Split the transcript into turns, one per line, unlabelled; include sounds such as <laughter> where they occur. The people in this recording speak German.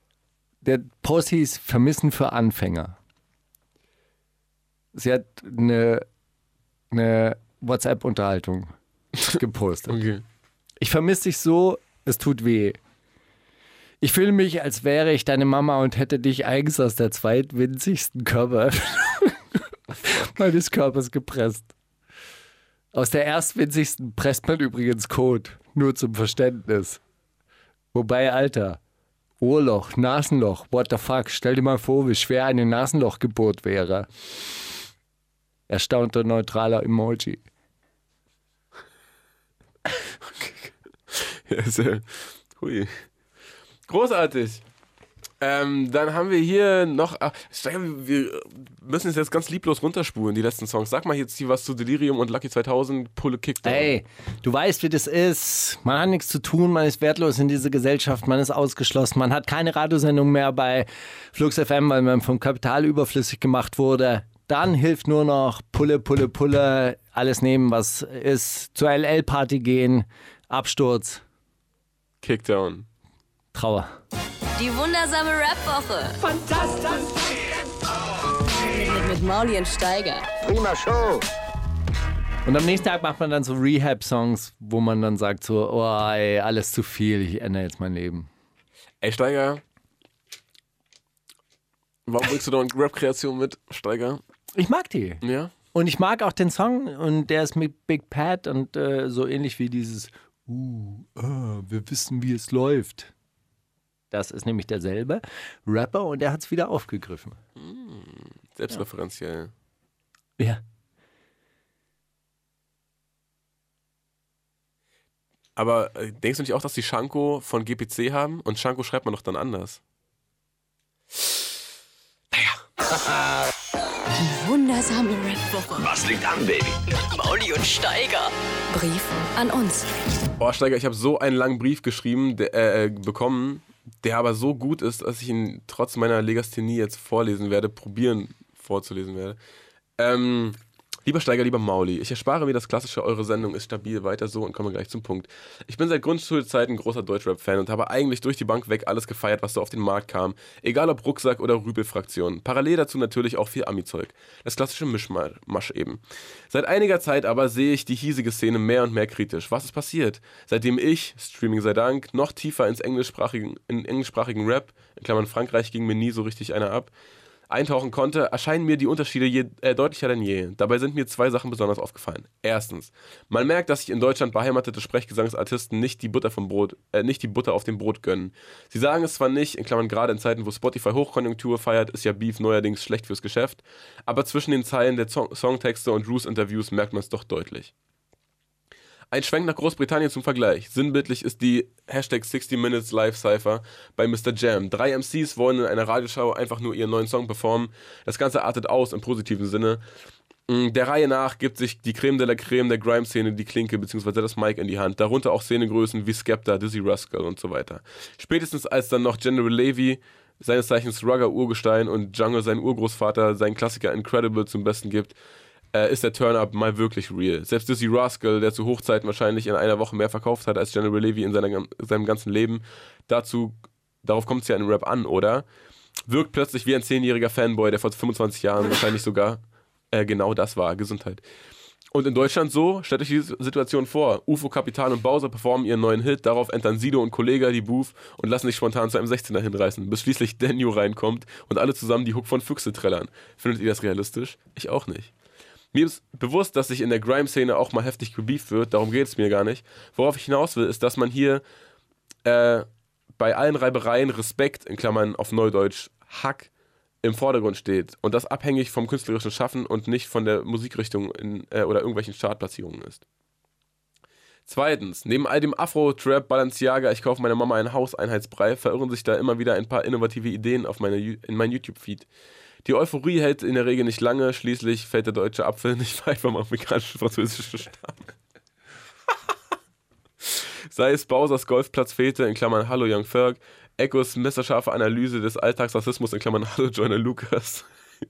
Der Post hieß Vermissen für Anfänger. Sie hat eine, eine
<laughs>
WhatsApp-Unterhaltung gepostet.
Okay. <laughs>
Ich vermisse dich so, es tut weh. Ich fühle mich, als wäre ich deine Mama und hätte dich eigens aus der zweitwinzigsten Körper <laughs> meines Körpers gepresst. Aus der erstwinzigsten presst man übrigens Kot, nur zum Verständnis. Wobei, Alter, Ohrloch, Nasenloch, what the fuck, stell dir mal vor, wie schwer eine Nasenlochgeburt wäre. Erstaunter neutraler Emoji.
Ja, ist ja. Hui. Großartig. Ähm, dann haben wir hier noch. ah, Steiger, wir müssen es jetzt ganz lieblos runterspulen, die letzten Songs. Sag mal jetzt hier was zu Delirium und Lucky 2000, Pulle Kickdown.
Ey, du weißt, wie das ist. Man hat nichts zu tun, man ist wertlos in dieser Gesellschaft, man ist ausgeschlossen, man hat keine Radiosendung mehr bei Flux FM, weil man vom Kapital überflüssig gemacht wurde. Dann hilft nur noch Pulle, Pulle, Pulle, alles nehmen, was ist, zur LL-Party gehen, Absturz,
Kickdown.
Trauer.
Die wundersame Rap-Woche. Fantastisch. Mit, mit Mauli und Steiger.
Prima Show.
Und am nächsten Tag macht man dann so Rehab-Songs, wo man dann sagt so, oh ey, alles zu viel, ich ändere jetzt mein Leben.
Ey, Steiger. Warum bringst du da eine Rap-Kreation mit, Steiger?
Ich mag die.
Ja?
Und ich mag auch den Song und der ist mit Big Pat und äh, so ähnlich wie dieses uh, ah, wir wissen, wie es läuft. Das ist nämlich derselbe Rapper und der hat es wieder aufgegriffen.
Selbstreferenziell.
Ja.
Aber äh, denkst du nicht auch, dass die Shanko von GPC haben? Und Shanko schreibt man doch dann anders.
Die wundersame Rap-Woche. Was liegt an, Baby? Mit Mauli und Steiger. Brief an uns.
Oh, Steiger, ich habe so einen langen Brief geschrieben, der, äh, bekommen, der aber so gut ist, dass ich ihn trotz meiner Legasthenie jetzt vorlesen werde, probieren vorzulesen werde. Ähm, lieber Steiger, lieber Mauli, ich erspare mir das klassische Eure Sendung ist stabil weiter so und komme gleich zum Punkt. Ich bin seit Grundschulzeiten großer Deutschrap-Fan und habe eigentlich durch die Bank weg alles gefeiert, was so auf den Markt kam. Egal ob Rucksack oder Rübelfraktion. Parallel dazu natürlich auch viel Ami-Zeug. Das klassische Mischmasch eben. Seit einiger Zeit aber sehe ich die hiesige Szene mehr und mehr kritisch. Was ist passiert? Seitdem ich, Streaming sei Dank, noch tiefer ins englischsprachigen, in englischsprachigen Rap, in Klammern Frankreich ging mir nie so richtig einer ab, eintauchen konnte, erscheinen mir die Unterschiede je, äh, deutlicher denn je. Dabei sind mir zwei Sachen besonders aufgefallen. Erstens, man merkt, dass sich in Deutschland beheimatete Sprechgesangsartisten nicht die Butter vom Brot, äh, nicht die Butter auf dem Brot gönnen. Sie sagen es zwar nicht, in Klammern gerade in Zeiten, wo Spotify Hochkonjunktur feiert, ist ja Beef neuerdings schlecht fürs Geschäft, aber zwischen den Zeilen der Zong Songtexte und Roos-Interviews merkt man es doch deutlich. Ein Schwenk nach Großbritannien zum Vergleich. Sinnbildlich ist die Hashtag 60 Minutes Live Cypher bei Mr. Jam. Drei MCs wollen in einer Radioshow einfach nur ihren neuen Song performen. Das Ganze artet aus im positiven Sinne. Mm, Der Reihe nach gibt sich die Creme de la Creme der Grime-Szene die Klinke bzw. das Mic in die Hand. Darunter auch Szenegrößen wie Skepta, Dizzy Rascal und so weiter. Spätestens als dann noch General Levy, seines Zeichens Rugger Urgestein und Django, sein Urgroßvater, seinen Klassiker Incredible zum Besten gibt, äh, ist der Turn-Up mal wirklich real. Selbst Dizzy Rascal, der zu Hochzeiten wahrscheinlich in einer Woche mehr verkauft hat als General Levy in seiner, gam- seinem ganzen Leben, dazu, darauf kommt es ja in Rap an, oder? Wirkt plötzlich wie ein zehnjähriger Fanboy, der vor 25 Jahren wahrscheinlich sogar äh, genau das war, Gesundheit. Und in Deutschland so, stellt euch die Situation vor. UFO Kapital und Bowser performen ihren neuen Hit, darauf entern Sido und Kollega die Booth und lassen sich spontan zu einem 16er hinreißen, bis schließlich Daniel reinkommt und alle zusammen die Hook von Füchse trällern. Findet ihr das realistisch? Ich auch nicht. Mir ist bewusst, dass sich in der Grime-Szene auch mal heftig gebeeft wird, darum geht es mir gar nicht. Worauf ich hinaus will, ist, dass man hier äh, bei allen Reibereien Respekt, in Klammern auf Neudeutsch, Hack, im Vordergrund steht und das abhängig vom künstlerischen Schaffen und nicht von der Musikrichtung in, äh, oder irgendwelchen Chartplatzierungen ist. Zweitens, neben all dem Afro-Trap, Balenciaga, ich kaufe meiner Mama ein Haus, Einheitsbrei, verirren sich da immer wieder ein paar innovative Ideen auf meine, Ju- in meinen YouTube-Feed. Die Euphorie hält in der Regel nicht lange, schließlich fällt der deutsche Apfel nicht weit vom amerikanischen französischen Stamm. Sei es Bowsers Golfplatzfete in Klammern Hallo Young Ferg, Echos messerscharfe Analyse des Alltagsrassismus in Klammern Hallo Joyner Lucas,